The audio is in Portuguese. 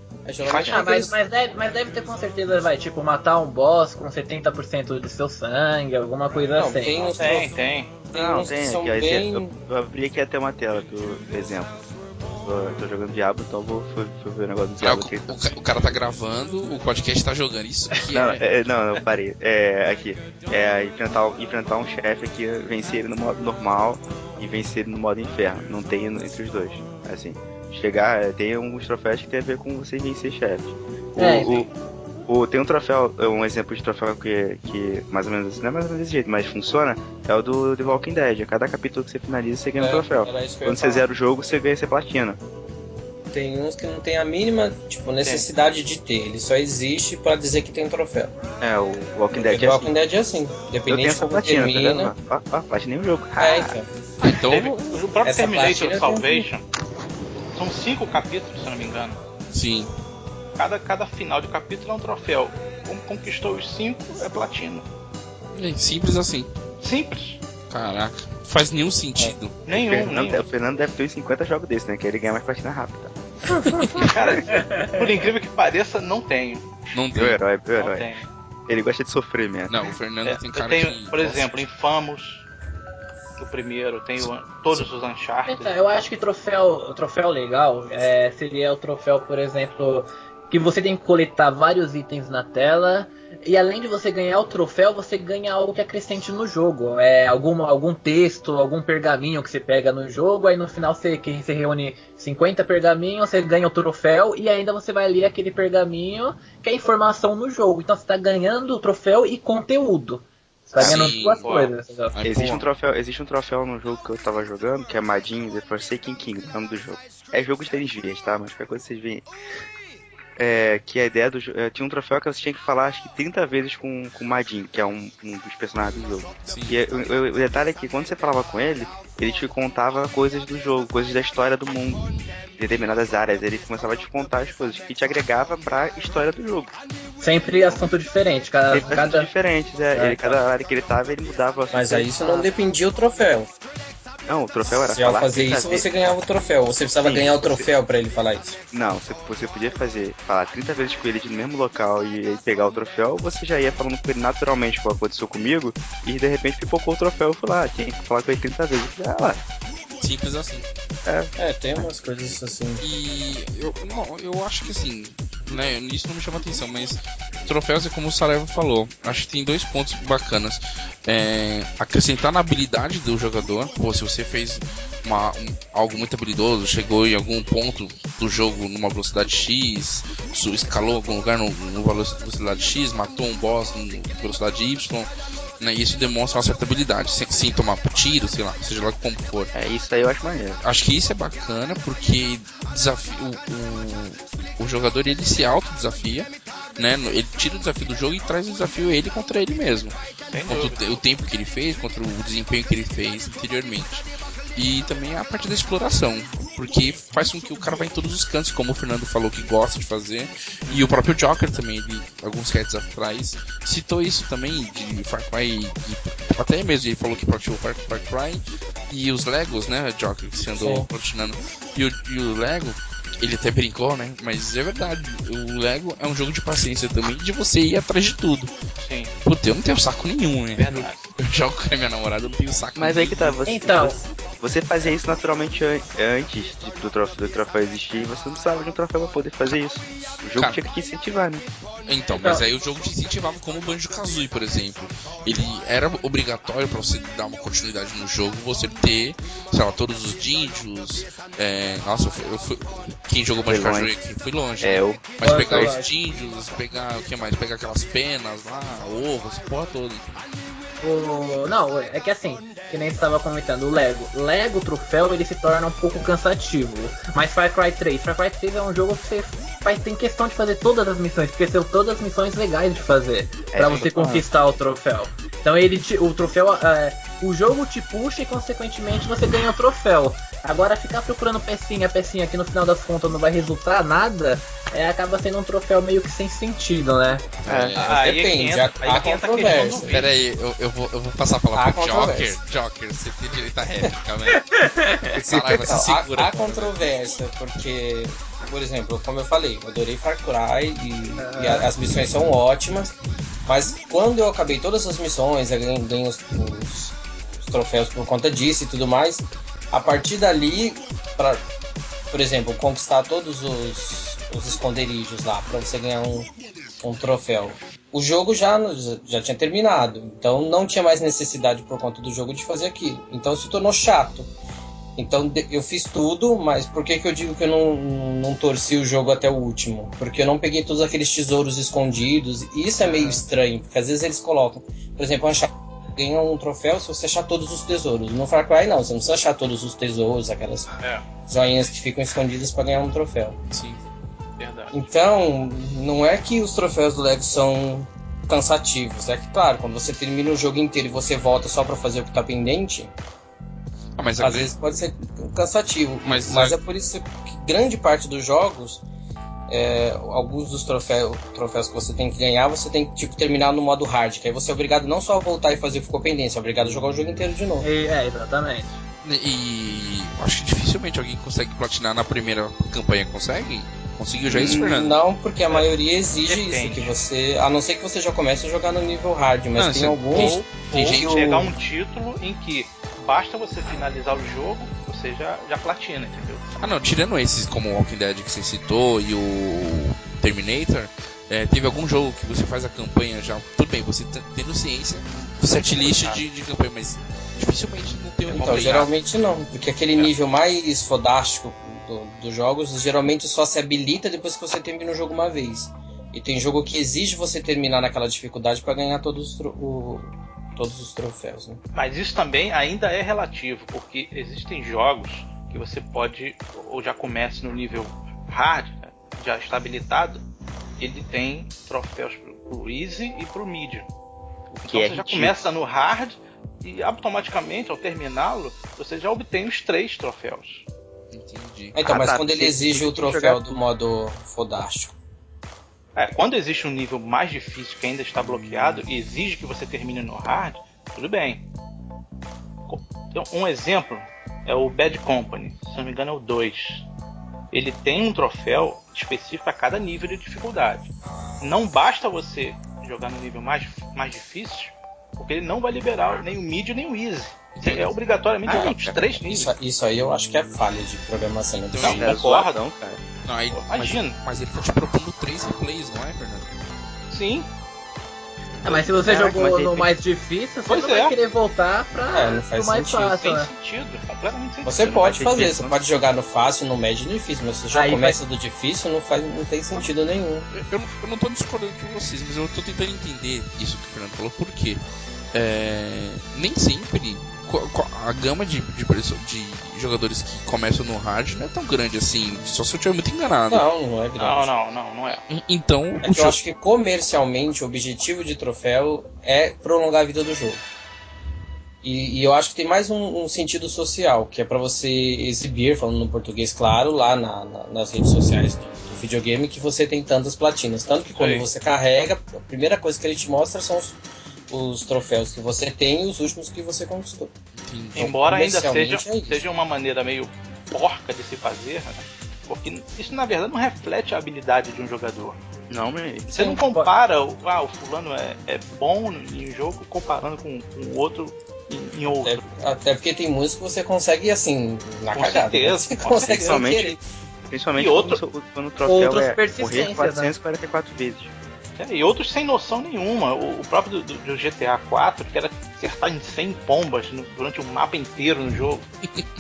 É, geralmente Ah, mas, mas, deve, mas deve ter com certeza, vai, tipo, matar um boss com 70% de seu sangue, alguma coisa Não, assim. tem uns Tem, tem. tem Não, tem aqui. bem... Eu, eu abri aqui até uma tela do, exemplo. Eu tô jogando Diablo, então vou fui, fui ver o negócio do Diablo o, aqui. o o cara tá gravando, o podcast tá jogando. Isso aqui Não, é. é, não, não, parei. É, aqui. É enfrentar, enfrentar um chefe aqui, vencer ele no modo normal e vencer ele no modo inferno. Não tem entre os dois. Assim, chegar, é, tem alguns troféus que tem a ver com você vencer chefes. O, É, o, o- tem um troféu, um exemplo de troféu que, que mais ou menos, não é mais ou menos desse jeito, mas funciona, é o do The Walking Dead. A cada capítulo que você finaliza, você ganha um É, troféu. eu ia Quando você zera o jogo, você ganha essa platina. Tem uns que não tem a mínima tipo, necessidade de ter. Ele só existe pra dizer que tem um troféu. É, o Walking Dead The é Walking assim. Dead é assim. Dependente de como platina, tá termina. vendo? Ó, ó, platinei o jogo. é, então. Ah, então. O próprio Essa Terminator Salvation. São cinco capítulos, se eu não me engano. Sim. Cada, cada final de capítulo é um troféu. Como conquistou os cinco, é platina. É simples assim. Simples. Caraca. Faz nenhum sentido. O Nenhum, Fernando, nenhum. o Fernando deve ter uns 50 jogos desses, né? Que ele ganha mais platina rápida. Cara, por incrível que pareça, não tenho. Não Meu tem. herói, meu Não herói. tenho. Ele gosta de sofrer mesmo. Não, o Fernando É, tem eu cara tenho, que. por exemplo, Infamous, o primeiro, eu tenho todos os Uncharted. Então, eu acho que troféu, o troféu legal é, seria o troféu, por exemplo, que você tem que coletar vários itens na tela e além de você ganhar o troféu, você ganha algo que acrescente no jogo. É algum, algum texto, algum pergaminho que você pega no jogo, aí no final você, que você reúne 50 pergaminhos, você ganha o troféu e ainda você vai ler aquele pergaminho que é informação no jogo. Então você está ganhando o troféu e conteúdo. Tá ganhando Sim, duas pô. coisas. Aí, Existe um, troféu, existe um troféu no jogo que eu tava jogando, que é Madin The Forsaken King, o nome do jogo. É jogo de tênis verde, tá? Mas qualquer coisa vocês veem. É, que a ideia do é, tinha um troféu que você tinha que falar acho que 30 vezes com, com o Madin, que é um, um dos personagens do jogo. Sim. E o, o- o detalhe é que quando você falava com ele, ele te contava coisas do jogo, coisas da história do mundo, de determinadas áreas. Ele começava a te contar as coisas que te agregava pra história do jogo. Sempre assunto diferente. Cada, fazia cada, diferentes, é, É. ele, cada área que ele tava, ele mudava. a Mas sua- aí isso não dependia do troféu. Não, o troféu era Se ao falar fazer 30 isso, vezes. você ganhava o troféu. Você precisava Sim, ganhar o você- troféu pra ele falar isso. Não, você, você podia fazer, falar 30 vezes com ele no mesmo local e, e pegar o troféu, você já ia falando com ele naturalmente como aconteceu comigo, e de repente pipocou o troféu e falou, ah, tinha que falar com ele 30 vezes. Eu falei, ah lá, Simples assim. É, tem umas coisas assim. E eu, não, eu acho que assim, né, isso não me chama atenção, mas troféus é como o Saraiva falou. Acho que tem dois pontos bacanas. É, acrescentar na habilidade do jogador. Pô, se você fez uma- um- algo muito habilidoso, chegou em algum ponto do jogo numa velocidade X, escalou algum lugar no, no velo- velocidade X, matou um boss em velocidade Y. Né, e isso demonstra uma certa habilidade, sem, sem tomar tiro, sei lá, seja lá como for. é isso aí eu acho maneiro. Acho que isso é bacana porque desafio, o, o, o jogador ele se autodesafia, né? Ele tira o desafio do jogo e traz o desafio ele contra ele mesmo. Contra o, o tempo que ele fez, contra o desempenho que ele fez anteriormente. E também a parte da exploração, porque faz com que o cara vá em todos os cantos, como o Fernando falou que gosta de fazer. E o próprio Joker também, ele, alguns cats atrás, citou isso também de Far Cry, de- até mesmo ele falou que praticou Far, Far Cry e os Legos, né, Joker, que você andou platinando. E o, e o Lego, ele até brincou, né? Mas é verdade, o Lego é um jogo de paciência também, de você ir atrás de tudo. Sim, Puta, eu não tenho saco nenhum, né? verdade. Eu jogo com a minha namorada, eu não tenho saco Mas aí que tá, você, Então. Você, fazia isso naturalmente an- antes de- do, troféu, do troféu existir, você não precisava de um troféu pra poder fazer isso. O jogo Cara. tinha que te incentivar, né? Então, mas aí o jogo te incentivava como o Banjo Kazooie, por exemplo. Ele era obrigatório pra você dar uma continuidade no jogo, você ter, sei lá, todos os díndios. É, nossa, eu fui, eu fui- quem jogou Banjo Foi Kazooie aqui foi longe. É, né? eu. Mas pegar os díndios, pegar o que mais? Pegar aquelas penas lá, ovos, essa porra toda. O... Não, é que assim, que nem você estava comentando, o Lego. Lego troféu ele se torna um pouco cansativo. Mas Far Cry 3, Far Cry 3 é um jogo que você faz, tem questão de fazer todas as missões, porque são todas as missões legais de fazer. É, pra sim. você conquistar o troféu. Então ele te, o troféu. é, o jogo te puxa e consequentemente você ganha o troféu. Agora ficar procurando pecinha, pecinha que no final das contas não vai resultar nada, é, acaba sendo um troféu meio que sem sentido, né? É. É que depende, entra- que há entra a do controvérsia. vício. Pera aí, eu, eu, vou, eu vou passar a palavra pro Joker. Joker, você tem direito à réplica, velho. Se Não, segura. há, há controvérsia, porque, por exemplo, como eu falei, eu adorei Far Cry e, e a- as missões são ótimas, mas quando eu acabei todas as missões, eu ganhei, ganhei os- os troféus por conta disso e tudo mais, a partir dali, pra, por exemplo, conquistar todos os, os esconderijos lá, para você ganhar um, um troféu. O jogo já, já tinha terminado, então não tinha mais necessidade por conta do jogo de fazer aquilo. Então se tornou chato. Então eu fiz tudo, mas por que, que eu digo que eu não, não torci o jogo até o último? Porque eu não peguei todos aqueles tesouros escondidos, e isso é meio estranho, porque às vezes eles colocam, por exemplo, achar, ganha um troféu se você achar todos os tesouros. No Far Cry não, você não precisa achar todos os tesouros, aquelas É, joinhas que ficam escondidas para ganhar um troféu. Sim. verdade. Então, não é que os troféus do Lego são cansativos. É que, claro, quando você termina o jogo inteiro e você volta só para fazer o que tá pendente, Ah, mas a às vezes pode ser cansativo. Mas Mas, a- é por isso que grande parte dos jogos, é, alguns dos troféus, troféus que você tem que ganhar, você tem que tipo, terminar no modo hard. Que aí você é obrigado não só a voltar e fazer o que ficou pendente, você é obrigado a jogar o jogo inteiro de novo. E- é, exatamente. E acho que dificilmente alguém consegue platinar na primeira campanha. Consegue? Conseguiu já isso, Fernando? Não, porque a maioria exige Depende. isso, que você. A não ser que você já comece a jogar no nível hard, mas Não, tem alguns. ou tem Ou gente- chegar um título em que basta você finalizar o jogo, você já, já platina, entendeu? Ah não, tirando esses como o Walking Dead que você citou e o Terminator, é, teve algum jogo que você faz a campanha já. Tudo bem, você t- tendo ciência do setlist de, de campanha, mas dificilmente não tem um Então, geralmente não, porque aquele nível mais fodástico do- dos jogos geralmente só se habilita depois que você termina o jogo uma vez. E tem jogo que exige você terminar naquela dificuldade para ganhar todos o- todos os troféus. Né? Mas isso também ainda é relativo, porque existem jogos que você pode, ou já começa no nível hard, né, já está habilitado, ele tem troféus pro, pro Easy e pro Medium. Que então é você já ridículo. começa no Hard e automaticamente, ao terminá-lo, você já obtém os três troféus. Entendi. Então, Ah, mas tá, quando ele exige o troféu jogar do tudo. modo fodástico. É, quando existe um nível mais difícil que ainda está bloqueado e exige que você termine no hard, tudo bem. Então, um exemplo é o Bad Company, se não me engano é o 2. Ele tem um troféu específico a cada nível de dificuldade. Não basta você jogar no nível mais, mais difícil, porque ele não vai liberar nem o medium nem o easy. Você é obrigatoriamente Ah, cara, três níveis. Isso, isso aí eu acho que é falha de programação. Né? Então, Não, É concordo. zoadão, cara. Não, aí, Imagina. Mas, mas ele tá te propondo três replays, não é, Fernando? Sim, Ah, mas se você Caraca, jogou no repente- mais difícil, você Pois não é. vai querer voltar pra É, não faz mais sentido. fácil, tem né? sentido, completamente sentido. Você não pode vai fazer, diversão. você pode jogar no fácil, no médio e no difícil, mas você já Aí começa do difícil, não, faz, não tem sentido nenhum. Eu, eu, não- não tô discordando com vocês, mas eu tô tentando entender isso que o Fernando falou, por quê? É, nem sempre a gama de, de, de jogadores que começam no hard não é tão grande assim, só se eu estiver muito enganado. Não, não é grande. Não, não, não, não é. Então, É eu acho que comercialmente o objetivo de troféu é prolongar a vida do jogo. E, e eu acho que tem mais um, um sentido social, que é pra você exibir, falando no português claro, lá na- na- nas redes sociais do, do videogame, que você tem tantas platinas. Tanto que quando Sim. você carrega, a primeira coisa que ele te mostra são os, os troféus que você tem e os últimos que você conquistou. Então, Embora ainda seja, é seja uma maneira meio porca de se fazer, né? porque isso na verdade não reflete a habilidade de um jogador. Não, mas. Você não compara o, ah, o fulano é, é bom em um jogo comparando com, com o outro em, em outro. Até, até porque tem muitos que você consegue, assim, na Com cagada. certeza, né? Você com consegue certeza. querer. Principalmente E outro- quando, quando o troféu Outros é morrer 444 vezes. É, E outros sem noção nenhuma. O, o próprio do, do GTA 4, que era acertar em 100 pombas no- durante o mapa inteiro no jogo.